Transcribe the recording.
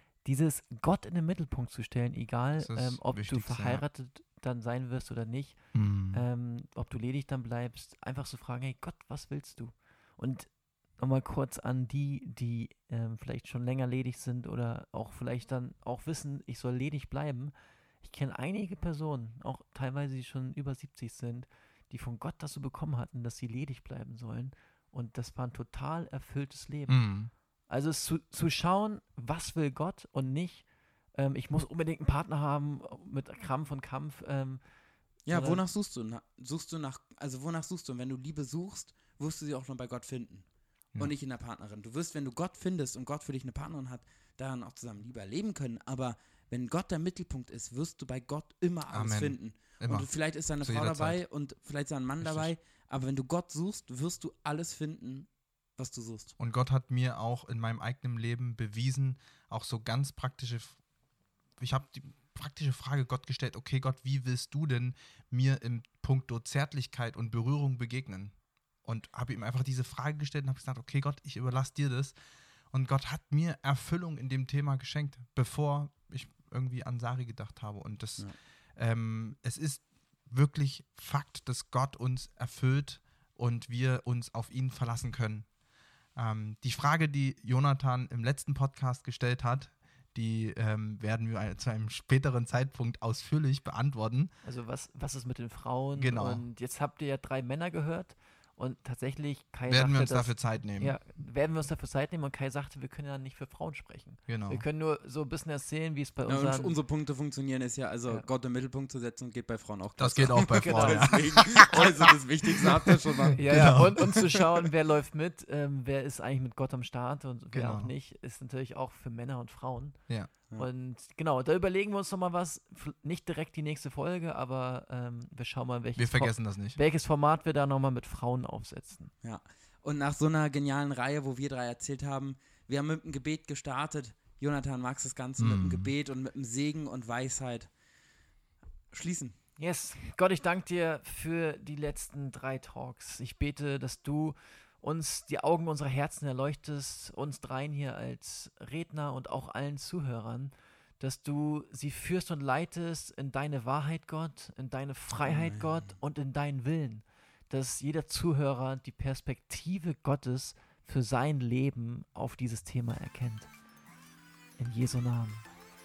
dieses Gott in den Mittelpunkt zu stellen, egal ähm, ob du Wichtigste, ja. verheiratet dann sein wirst oder nicht, Mhm. ähm, ob du ledig dann bleibst, einfach zu fragen, hey Gott, was willst du? Und nochmal kurz an die, die ähm, vielleicht schon länger ledig sind oder auch vielleicht dann auch wissen, ich soll ledig bleiben. Ich kenne einige Personen, auch teilweise die schon über 70 sind, die von Gott das so bekommen hatten, dass sie ledig bleiben sollen. Und das war ein total erfülltes Leben. Mhm. Also es zu, zu schauen, was will Gott und nicht, ähm, ich muss unbedingt einen Partner haben mit Krampf und Kampf. Ähm, Ja, wonach suchst du? Na, suchst du nach, also wonach suchst du? Und wenn du Liebe suchst, wirst du sie auch schon bei Gott finden. Ja. Und nicht in der Partnerin. Du wirst, wenn du Gott findest und Gott für dich eine Partnerin hat, daran auch zusammen Liebe erleben können. Aber wenn Gott der Mittelpunkt ist, wirst du bei Gott immer alles Amen. finden. Immer. Und vielleicht ist da eine Zu Frau dabei und vielleicht ist ein Mann Richtig. dabei. Aber wenn du Gott suchst, wirst du alles finden, was du suchst. Und Gott hat mir auch in meinem eigenen Leben bewiesen, auch so ganz praktische, ich habe die praktische Frage Gott gestellt, okay Gott, wie willst du denn mir im Punkto Zärtlichkeit und Berührung begegnen? Und habe ihm einfach diese Frage gestellt und habe gesagt, okay Gott, ich überlasse dir das. Und Gott hat mir Erfüllung in dem Thema geschenkt, bevor ich irgendwie an Sari gedacht habe. Und das, Ja. ähm, es ist wirklich Fakt, dass Gott uns erfüllt und wir uns auf ihn verlassen können. Ähm, die Frage, die Jonathan im letzten Podcast gestellt hat, die ähm, werden wir zu einem späteren Zeitpunkt ausführlich beantworten. Also was, was ist mit den Frauen? Genau. Und jetzt habt ihr ja drei Männer gehört und tatsächlich Kai werden wir sagte, uns dass, dafür Zeit nehmen. ja, werden wir uns dafür Zeit nehmen und Kai sagte, wir können ja nicht für Frauen sprechen. Genau. Wir können nur so ein bisschen erzählen, wie es bei Ja, und unseren unsere Punkte funktionieren ist ja, also Ja. Gott im Mittelpunkt zu setzen, geht bei Frauen auch. Das geht auch bei Genau. Frauen. Ja. Deswegen, also das Wichtigste habt ihr schon mal. Ja, ja, Genau. und, und zu schauen, wer läuft mit, ähm, wer ist eigentlich mit Gott am Start und wer Genau. auch nicht, ist natürlich auch für Männer und Frauen. Ja. Ja. Und genau, da überlegen wir uns nochmal was, nicht direkt die nächste Folge, aber ähm, wir schauen mal, welches, Wir vergessen das nicht. welches Format wir da nochmal mit Frauen aufsetzen. Und nach so einer genialen Reihe, wo wir drei erzählt haben, wir haben mit dem Gebet gestartet. Jonathan magst das Ganze mit dem Mm. Gebet und mit dem Segen und Weisheit schließen. Yes, Gott, ich danke dir für die letzten drei Talks. Ich bete, dass du uns die Augen unserer Herzen erleuchtest, uns dreien hier als Redner und auch allen Zuhörern, dass du sie führst und leitest in deine Wahrheit, Gott, in deine Freiheit, Amen. Gott, und in deinen Willen. Dass jeder Zuhörer die Perspektive Gottes für sein Leben auf dieses Thema erkennt. In Jesu Namen.